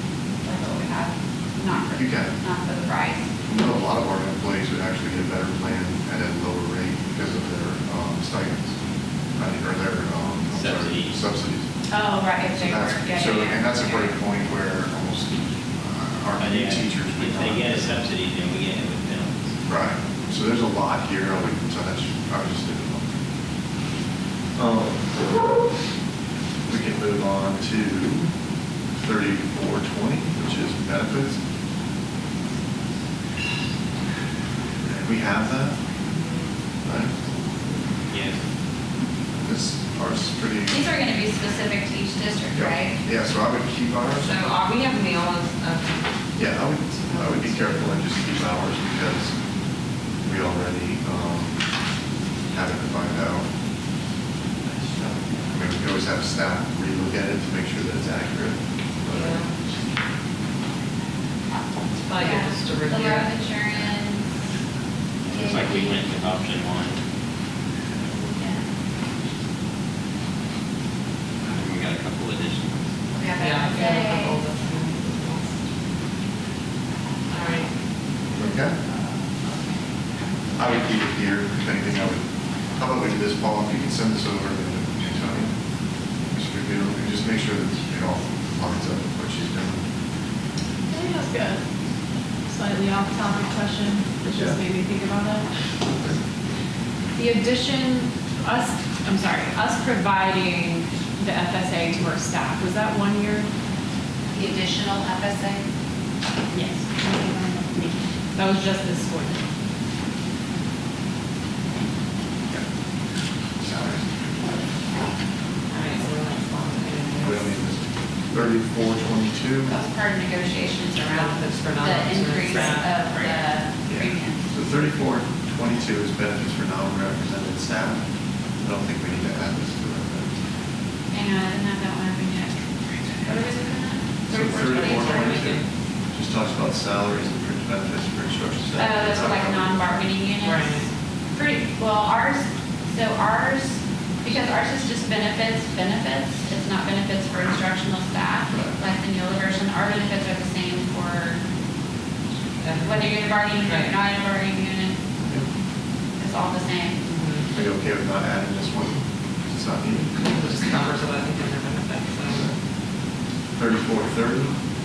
You can. not for the price. You know, a lot of our employees would actually get a better plan at a lower rate because of their um, stipends, I mean, or their, um, I'm sorry, Subsidies. Subsidies. Oh, right, if So they were, that's- yeah, So, yeah, yeah. and that's a Yeah. great point where almost uh, our But yeah, teachers would If not. they get a subsidy, then we get it with penalties. Right, so there's a lot here, I wouldn't touch, I would just leave it alone. Um, We can move on to thirty-four twenty, which is benefits. And we have that, right? Yes. This part's pretty. These are gonna be specific to each district, right? Yeah, so I would keep ours. So are we have meals um, of, Yeah, I would, I would be careful and just keep hours because we already, um, have it defined out. I mean, we can always have staff relook at it to make sure that it's accurate. but- Yeah. it's probably Yeah. just to The review. life insurance. It's like we went with option one. Yeah, We got a couple additions. we have Yeah, that we have a today. couple of them. All right. Okay? I would keep it here, if anything, I would, how about we do this, Paul, if you can send this over to Tony? Mr. Gill, and just make sure that it all lines up with what she's doing. Can I ask a slightly off-topic question, which just Yeah. made me think about it? The addition, us, I'm sorry, us providing the FSA to our staff, was that one year? The additional Mm-hmm. FSA, Yes. That was just this school year. Yeah. Salaries. All right, so we're like, long, We don't need this. Thirty-four twenty-two. that was part of negotiations around Benefits for the non-residents. increase of Right. the premiums. So thirty-four twenty-two is benefits for non-represented staff. I don't think we need to add this to our. Hang on, I didn't have that one up in yet. What was So it for that? 3422 Just talks about salaries and fringe benefits for instruction Oh, staff. that's for like non-bargaining units? Right. Pretty, well, ours, so ours, because ours is just benefits, benefits, it's not benefits for instructional staff, Right. like the newer version, our benefits are the same for whether you're in a bargaining unit or Right. not in a bargaining unit, Are it's all the same. Mm-hmm. Mhm. you okay with not adding this one? It's not needed. It just covers what I think they're gonna benefit, so. Thirty-four thirty,